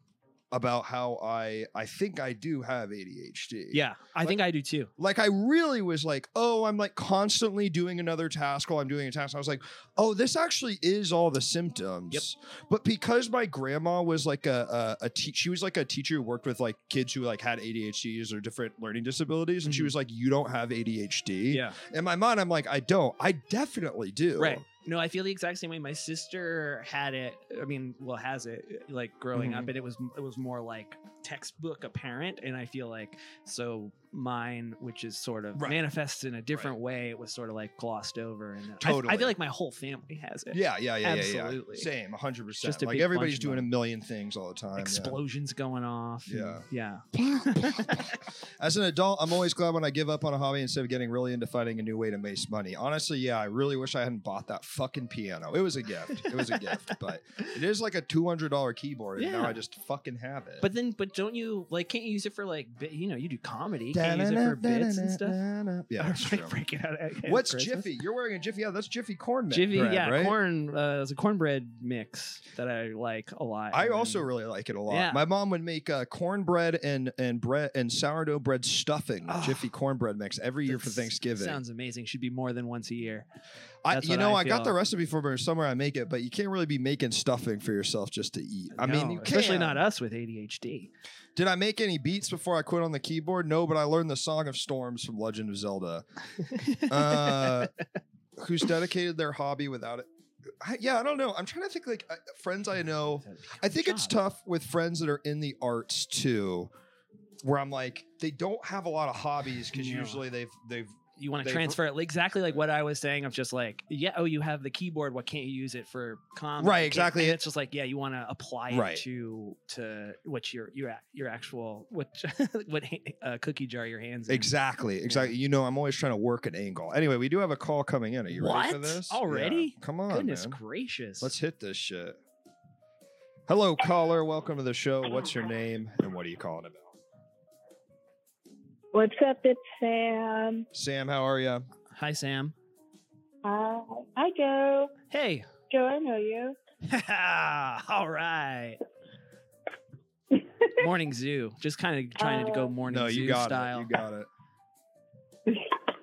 about how I I think I do have ADHD. Yeah, I Like- think I do too. Like I really was like, oh, I'm like constantly doing another task while I'm doing a task. I was like, oh, this actually is all the symptoms. Yep. But because my grandma was like a a, a te- she was like a teacher who worked with like kids who like had ADHDs or different learning disabilities, and she Mhm. was like, you don't have ADHD. Yeah. In my mind, I'm like, I don't. I definitely do. Right. No, I feel the exact same way. My sister had it. I mean, well, has it like growing Mm-hmm. up, and it was it was more like textbook apparent. And I feel like so mine, which is sort of Right. manifests in a different way, it was sort of like glossed over. And then I- I, Totally. feel like my whole family has it. Yeah, yeah, yeah, yeah, yeah. Absolutely. Same, 100%. Just a like big everybody's bunch of doing a them. million things all the time. yeah. Explosions going off. and- Yeah. Yeah. As an adult, I'm always glad when I give up on a hobby instead of getting really into finding a new way to make money. Honestly, yeah, I really wish I hadn't bought that fucking piano. It was a gift. It was a gift, but it is like a $200 keyboard, and now Yeah. I just fucking have it. But then, but don't you like? Can't you use it for like? bi- You know, you do comedy. can't use it for bits and stuff. Yeah, Or, that's like, true. break it out at- at What's Christmas. Jiffy? You're wearing a Jiffy. Yeah, that's Jiffy corn mix. Jiffy, bread, yeah, right? corn. Uh, it's a cornbread mix that I like a lot. I and also then- really like it a lot. Yeah. My mom would make uh, cornbread and and bread and sourdough bread stuffing with Oh, Jiffy cornbread mix every year for That's- Thanksgiving. sounds amazing. Should be more than once a year. I, that's you what know, I, I got the feel. recipe from somewhere. I make it, but you can't really be making stuffing for yourself just to eat. I mean, No, you especially can. not us with ADHD. Did I make any beats before I quit on the keyboard? No, but I learned the Song of Storms from Legend of Zelda. Uh, who's dedicated their hobby without it? I, yeah, I don't know. I'm trying to think like uh, friends I know. I think it's Job. tough with friends that are in the arts too, where I'm like they don't have a lot of hobbies because No. usually they've they've You want They- to transfer it exactly like what I was saying. of just like, yeah, oh, you have the keyboard. Why can't you use it for comedy? Right, Can't- exactly. And it's just like, yeah, you want to apply Right. it to to what your your ac- your actual what what ha- uh, cookie jar your hands in. exactly exactly. You know, I'm always trying to work an angle. Anyway, we do have a call coming in. Are you ready for What? this Already? Yeah. Come on, Goodness man. gracious! Let's hit this shit. Hello, caller. Welcome to the show. What's your name and what are you calling about? What's up? It's Sam. Sam, how are you? Hi, Sam. Hi, hi, Joe. Hey. Joe, I know you. All right. morning zoo. Just kind of trying to go Uh, morning No, zoo you got style. it. You got it.